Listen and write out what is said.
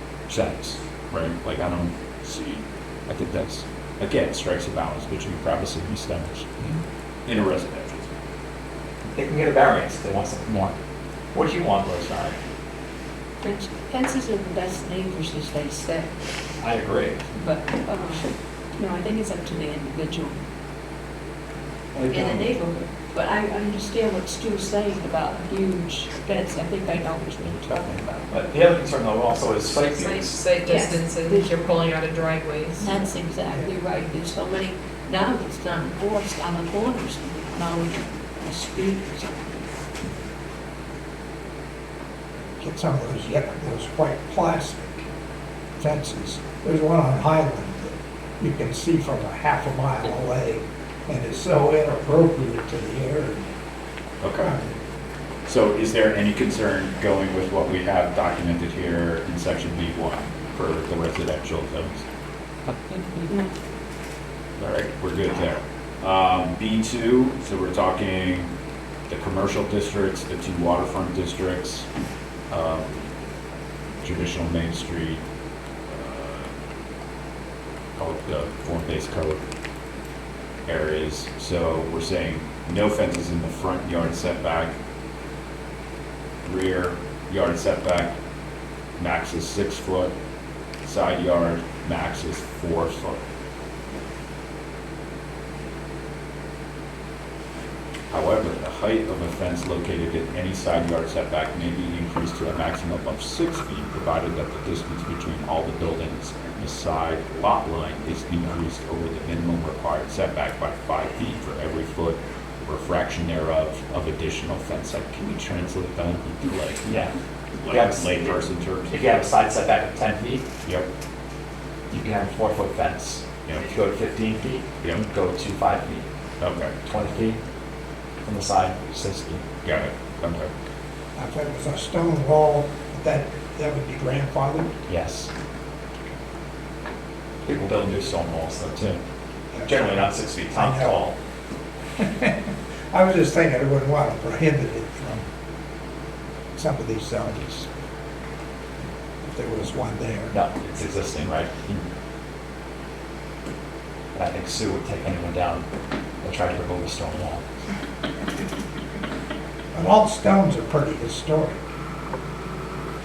sense, right? Like, I don't see, I think that's, again, strikes a balance between privacy and standards in a residential. Mm-hmm. They can get a variance if they want something more. What do you want, Rosemary? Fence- Fences are the best neighbors, as they say, I agree. but, um, you know, I think it's up to the individual in the neighborhood. But I understand what Stu's saying about huge fence, I think I know what you're talking about. But the other concern though also is site Site, views. site Yes. distance, if you're pulling out of driveways. That's exactly right, there's so many, now it's not enforced on the corners, now we can speak or something. get some of those, yep, those white plastic fences. There's one on Highland that you can see from a half a mile away, and it's so inappropriate to the area. Okay. So is there any concern going with what we have documented here in section B1 for the residential zones? All right, we're good there. Um, B2, so we're talking the commercial districts, the two waterfront districts, um, traditional Main Street, uh, all of the form-based code areas. So we're saying no fences in the front yard setback, rear yard setback, max is six foot, side yard, max is four foot. However, the height of a fence located at any side yard setback may be increased to a maximum of six feet, provided that the distance between all the buildings and the side lot line is increased over the minimum required setback by five feet for every foot or fraction thereof of additional fence height. Can we translate that into like, Yeah. like Yes. layperson terms? If you have a side setback of ten feet, Yep, you can have a four foot fence. Yeah. If you go to fifteen feet, Yeah. you go to five feet, okay, twenty feet from the side, six feet. got it, okay. Now, If it was a stone wall, that, that would be grandfathered. Yes. People build new stone walls though too. Generally not six feet I know. tall. I was just thinking, I wouldn't want to prohibit it from some of these zones. If there was one there. No, it's existing, right? And I think Sue would take anyone down that tried to remove a stone wall. But all stones are pretty historic.